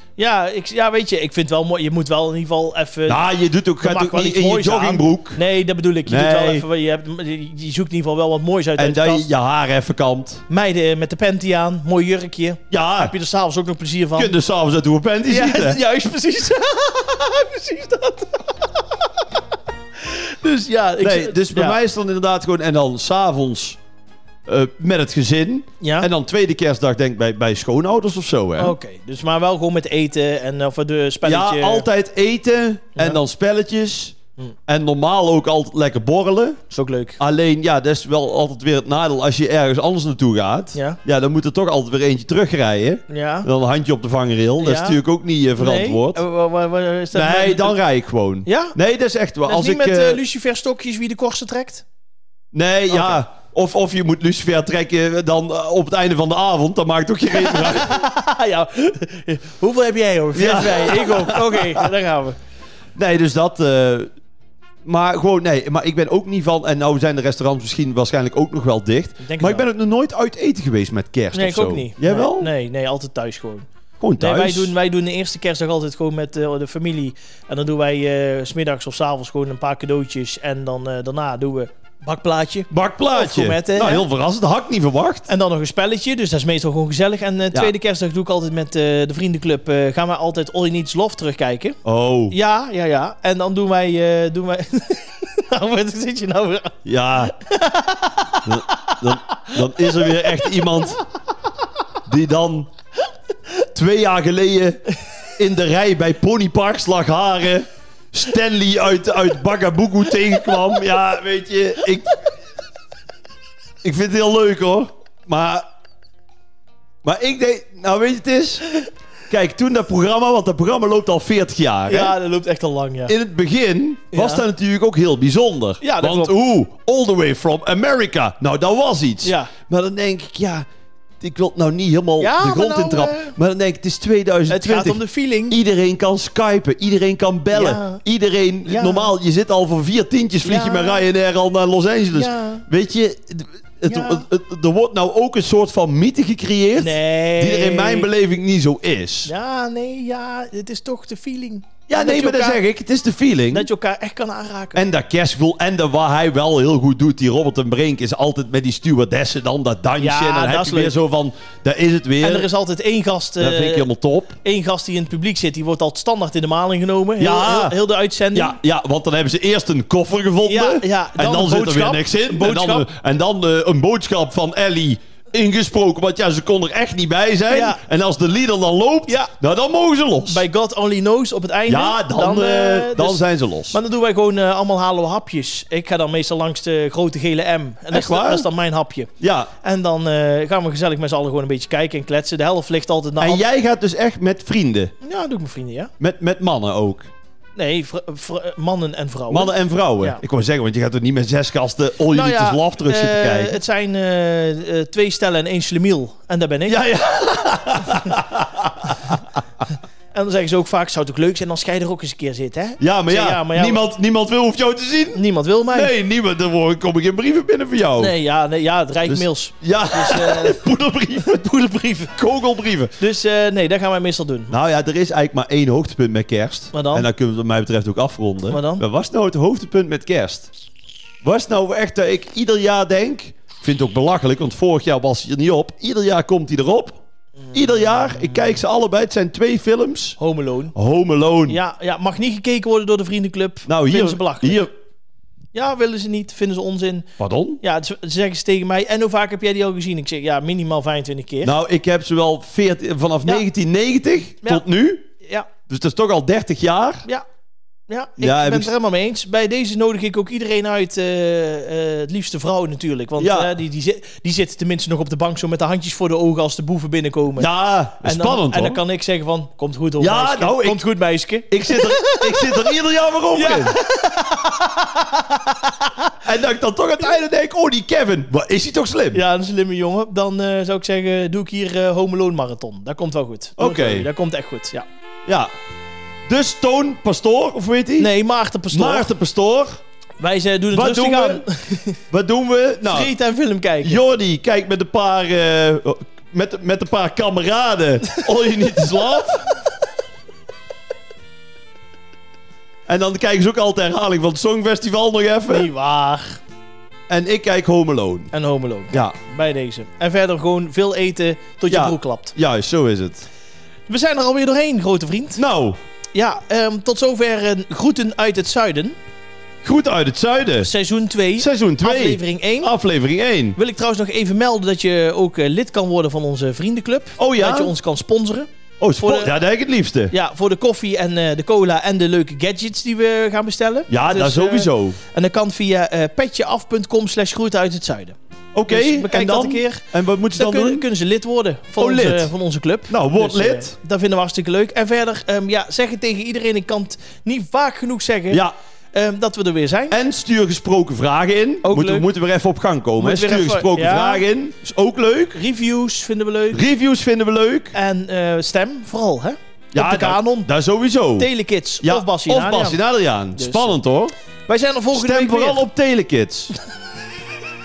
Ja, ik, ja, weet je, ik vind wel mooi. Je moet wel in ieder geval even... Nou, je doet ook, Er gaat mag ook wel niet iets in je moois aan. joggingbroek. Nee, dat bedoel ik. Je, doet wel Nee. even, wat je, hebt, je- je zoekt in ieder geval wel wat moois uit. En uit de dat je kast. je haar even kant. Meiden eh, met de panty aan, mooi jurkje. Heb Ja, je er s'avonds ook nog plezier van? je kunt dus s'avonds uit uw panties Ja, zitten. juist, precies. precies dat. dus ja, ik nee, dus bij ja. mij is het dan inderdaad gewoon... En dan s'avonds eh met het gezin. Ja? En dan tweede kerstdag denk ik bij, bij schoonouders of zo. Hè? Oké, dus maar wel gewoon met eten en of de spelletje. ja, altijd eten en Ja. dan spelletjes. Hm. En normaal ook altijd lekker borrelen. Is ook leuk. Alleen, ja, dat is wel altijd weer het nadeel als je ergens anders naartoe gaat. Ja. dan moet er toch altijd weer eentje terugrijden. Ja. En dan een handje op de vangrail. Dat Ja. is natuurlijk ook niet eh, verantwoord. Nee, Eh, wa- wa- wa- is dat Nee, met- dan rij ik gewoon. Ja? Nee, dat is echt wel. Dat is Als niet ik, met eh, eh, luciferstokjes wie de korsten trekt? Nee, Oké. ja. Of, of je moet Lucifer trekken dan eh, op het einde van de avond. Dan maakt ook je reden uit. Ah, ja. Hoeveel heb jij hoor? Ja. Ja. Wij. Ik ook. Oké, daar gaan we. Nee, dus dat... eh, maar gewoon, nee. Maar ik ben ook niet van... En nou zijn de restaurants misschien waarschijnlijk ook nog wel dicht. denk het maar ik wel. ben ook nog nooit uit eten geweest met kerst Nee, of ik zo. ook niet. Jij nee, wel? Nee, nee, altijd thuis gewoon. Gewoon thuis. Nee, wij, doen, wij doen de eerste kerstdag altijd gewoon met eh, de familie. En dan doen wij eh, s smiddags of s'avonds gewoon een paar cadeautjes. En dan eh, daarna doen we bakplaatje. Bakplaatje. Of gourmetten, nou, hè? heel verrassend. Had ik niet verwacht. En dan nog een spelletje, dus dat is meestal gewoon gezellig. En eh, tweede kerstdag doe ik altijd met eh, de vriendenclub. eh, gaan we altijd All You Needs Love terugkijken. Oh, Ja, ja, ja. En dan doen wij... eh, doen wij... nou, wat zit je nou weer... ja. dan, dan, dan is er weer echt iemand die dan twee jaar geleden in de rij bij Ponypark Slagharen Stanley uit, uit Bagabugu tegenkwam. Ja, weet je, ik, ik vind het heel leuk hoor. Maar, maar ik denk, nou weet je het is? Kijk, toen dat programma, want dat programma loopt al 40 jaar. hè? Ja, dat loopt echt al lang, ja. in het begin was Ja. dat natuurlijk ook heel bijzonder. Ja, dat Want klopt. hoe? All the way from America. Nou, dat was iets. Ja. Maar dan denk ik, ja, ik wil het nou niet helemaal Ja, de maar grond nou, intrappen. eh, Maar dan denk ik, het is Het 2020. gaat om de feeling. Iedereen kan skypen, iedereen kan bellen. Ja. Iedereen, Ja. normaal, je zit al voor vier tientjes, vlieg je Ja. met Ryanair al naar Los Angeles. Ja. Weet je, het, het- Ja. het- het- er wordt nou ook een soort van mythe gecreëerd. Nee. Die er in mijn beleving niet zo is. Ja, Ja, nee, ja. Het is toch de feeling. Dat nee, je maar dat elkaar- zeg ik. Het is de feeling. Dat je elkaar echt kan aanraken. En dat kerstgevoel. En de, wat hij wel heel goed doet, die Robert en Brink, is altijd met die stewardessen dan dat dansje. Ja, en dan dat heb is je weer leuk. zo van, daar is het weer. En er is altijd één gast, eh, eh, dat vind ik helemaal top. één gast die in het publiek zit. Die wordt altijd standaard in de maling genomen. Heel, Ja. heel, heel de uitzending. Ja, ja, want dan hebben ze eerst een koffer gevonden. Ja, ja, en dan dan een zit er weer boodschap. niks in. Een En dan, boodschap. en dan eh, een boodschap van Ellie ingesproken. Want ja, ze kon er echt niet bij zijn. Ja. En als de leader dan loopt, Ja. nou, dan mogen ze los. Bij God Only Knows op het einde. ja, dan, eh, eh, dan dus- zijn ze los. Maar dan doen wij gewoon eh, allemaal halen we hapjes. Ik ga dan meestal langs de grote gele M. En dat, Echt is, dan- waar? dat is dan mijn hapje. ja. En dan eh, gaan we gezellig met z'n allen gewoon een beetje kijken en kletsen. De helft ligt altijd naar... En hand- jij gaat dus echt met vrienden. Ja, dat doe ik mijn vrienden, ja. Met, met mannen ook. Nee, vr- vr- eh, mannen en vrouwen. Mannen en vrouwen. Ja. Ik wou zeggen, want je gaat toch niet met zes gasten All You Nou Need Is ja, Love terug zitten eh, kijken. Het zijn eh, eh, twee stellen en één slemiel. En daar ben ik. Ja, ja. En dan zeggen ze ook vaak, zou het ook leuk zijn als jij er ook eens een keer zit, hè? Ja, maar Ik ja, zeg, ja, maar ja, niemand, niemand wil hoeft jou te zien. Niemand wil mij. Nee, niemand. Dan kom ik in brieven binnen voor jou. Nee, ja, nee, ja het rijdt Dus- mails. Ja, Dus, eh, poederbrieven, poederbrieven. kogelbrieven. Dus eh, nee, dat gaan wij meestal doen. Nou ja, er is eigenlijk maar één hoogtepunt met kerst. Wat dan? En dan kunnen we het wat mij betreft ook afronden. Wat dan? was nou het hoogtepunt met kerst? Was nou echt dat ik ieder jaar denk... Ik vind het ook belachelijk, want vorig jaar was hij er niet op. Ieder jaar komt hij erop. Ieder jaar, ik kijk ze allebei. Het zijn twee films. Home Alone. Home Alone. Ja, ja, mag niet gekeken worden door de vriendenclub. Nou, Vinden hier, ze belachelijk. hier... Ja, willen ze niet. Vinden ze onzin. Pardon? Ja, ze ze zeggen ze tegen mij. En hoe vaak heb jij die al gezien? Ik zeg, ja, minimaal 25 keer. Nou, ik heb ze wel 14, vanaf Ja. 1990 Ja. tot nu. Ja, Dus dat is toch al 30 jaar. ja. Ja, ik Ja, heb ben ik- het er helemaal mee eens. Bij deze nodig ik ook iedereen uit. eh, eh, het liefste vrouwen natuurlijk. Want Ja. eh, die, die, zi- die zitten tenminste nog op de bank zo met de handjes voor de ogen als de boeven binnenkomen. Ja, en dan, spannend En dan hoor. kan ik zeggen van, komt goed hoor Ja, meisje. nou, ik- Komt goed meisje. Ik, zit er, ik zit er ieder jaar weer op Ja. in. En dat ik dan toch aan het einde denk, oh die Kevin, wat is hij toch slim? Ja, een slimme jongen. Dan eh, zou ik zeggen, doe ik hier eh Home Alone Marathon. Dat komt wel goed. Doe het Oké. wel. Dat komt echt goed, ja. Ja. Dus Toon Pastoor, of weet hij? Nee, Maarten Pastoor. Maarten Pastoor. Wij zijn, doen het Wat rustig doen we? aan. Wat doen we? Nou, Vreten en film kijken. Jordi, kijk met een paar... eh, met, met een paar kameraden. All you need is love. En dan kijken ze ook altijd herhaling van het Songfestival nog even. Niet waar. En ik kijk Home Alone. En Home Alone. Ja, Bij deze. En verder gewoon veel eten tot je Ja. broek klapt. juist, zo is het. We zijn er alweer doorheen, grote vriend. Nou, Ja, ehm, tot zover een groeten uit het zuiden. goed uit het zuiden. Seizoen 2, Seizoen Ah. 2, aflevering, aflevering 1. 1. Wil ik trouwens nog even melden dat je ook eh, lid kan worden van onze vriendenclub. Oh ja? Dat je ons kan sponsoren. Oh, sport. voor de- Ja, dat heb ik het liefste. Ja, Ja, voor de koffie en eh, de cola en de leuke gadgets die we gaan bestellen. Dus, dat eh, sowieso. en dat kan via eh petjeaf.com slash groeten uit het zuiden. Oké, dus en bekijk dat dan? een keer. En wat moeten ze Dan dan, kunnen, doen? kunnen ze lid worden van, Oh, onze, lid. van onze club. Nou, word Dus, eh, lid. dat vinden we hartstikke leuk. En verder, ehm, ja, zeg het tegen iedereen. Ik kan het niet vaak genoeg zeggen Ja, ehm, dat we er weer zijn. en stuur gesproken vragen in. moeten, we leuk. moeten weer even op gang komen. Hè? Moet weer Stuur even- gesproken ja. vragen in. Is ook leuk. Reviews vinden we leuk. Reviews vinden we leuk. En eh, stem vooral, hè? Ja, Op de dat- kanon. Daar sowieso. Telekids ja, of Bassie Of Nadia. Bassie Adriaan. Dus, Spannend hoor. Wij zijn er volgende Stem week vooral weer. op Telekids.